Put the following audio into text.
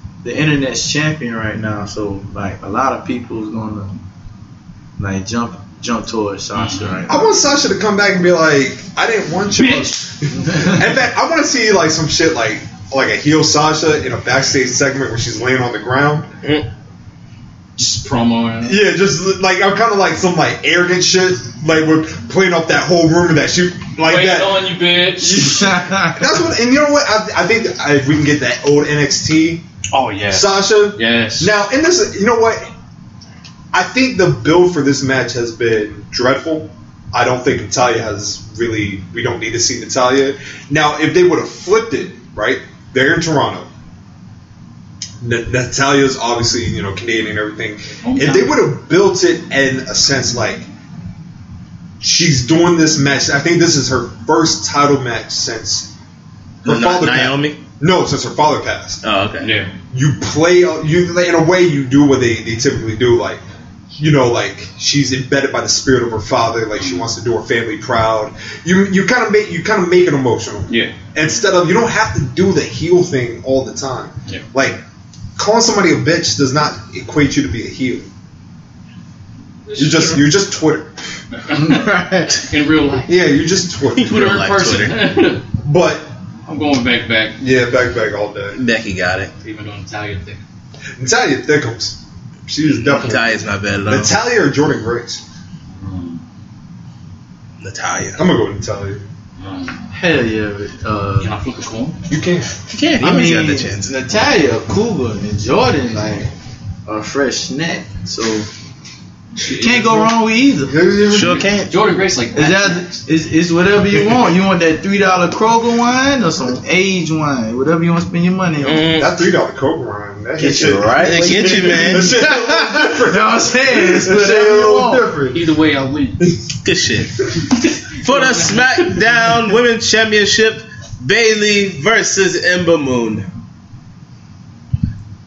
the internet's champion right now. So like a lot of people is going to like jump jump towards Sasha Mm-hmm. right I now. want Sasha to come back and be like, I didn't want you. in fact, I want to see like some shit like like a heel Sasha in a backstage segment where she's laying on the ground. Just promo. Yeah, just like I'm kind of like some like arrogant shit. Like we're playing off that whole rumor that she like Wait that. on you, bitch. That's what, and you know what? I, I think that if we can get that old NXT, oh yeah, Sasha. Yes. Now, in this, you know what? I think the build for this match has been dreadful. I don't think Natalia has really. We don't need to see Natalia now. If they would have flipped it, right? They're in Toronto. N- Natalia's obviously you know Canadian and everything. Oh If they would have built it in a sense like she's doing this match, I think this is her first title match since her Na- father. passed. Naomi? No, since her father passed. Oh, okay. Yeah. You play you in a way you do what they, they typically do like. You know, like she's embedded by the spirit of her father. Like she wants to do her family proud. You you kind of make you kind of make it emotional Yeah. instead of you don't have to do the heel thing all the time. Yeah. Like calling somebody a bitch does not equate you to be a heel. You're just you're just Twitter. In real life. Yeah, you're just Twitter. Twitter in person. But I'm going back, back. yeah, back back all day. Becky got it. Even though Natalia thing. Natalia Thickums. She was definitely Natalia's not bad at all. Natalia or Jordan Grace. Natalia. I'm gonna go with Natalia. Hell yeah! but, Uh, Can I flip a coin? You can. You can't. You I always mean, got the chance. Natalia, Cuba, and Jordan like are a fresh snack. So you can't go wrong with either. Sure can. Jordan Grace like Is that. that is is whatever you want? You want that three dollar Kroger wine or some age wine? Whatever you want to spend your money on. That three dollar coke rhyme. That Get shit- you right. They Mm-hmm. that get shit- you, man. You That shit a little different. know what I'm saying? It's That shit a whatever you little want. different. Either way, I win. Good shit. For the SmackDown Women's Championship, Bailey versus Ember Moon.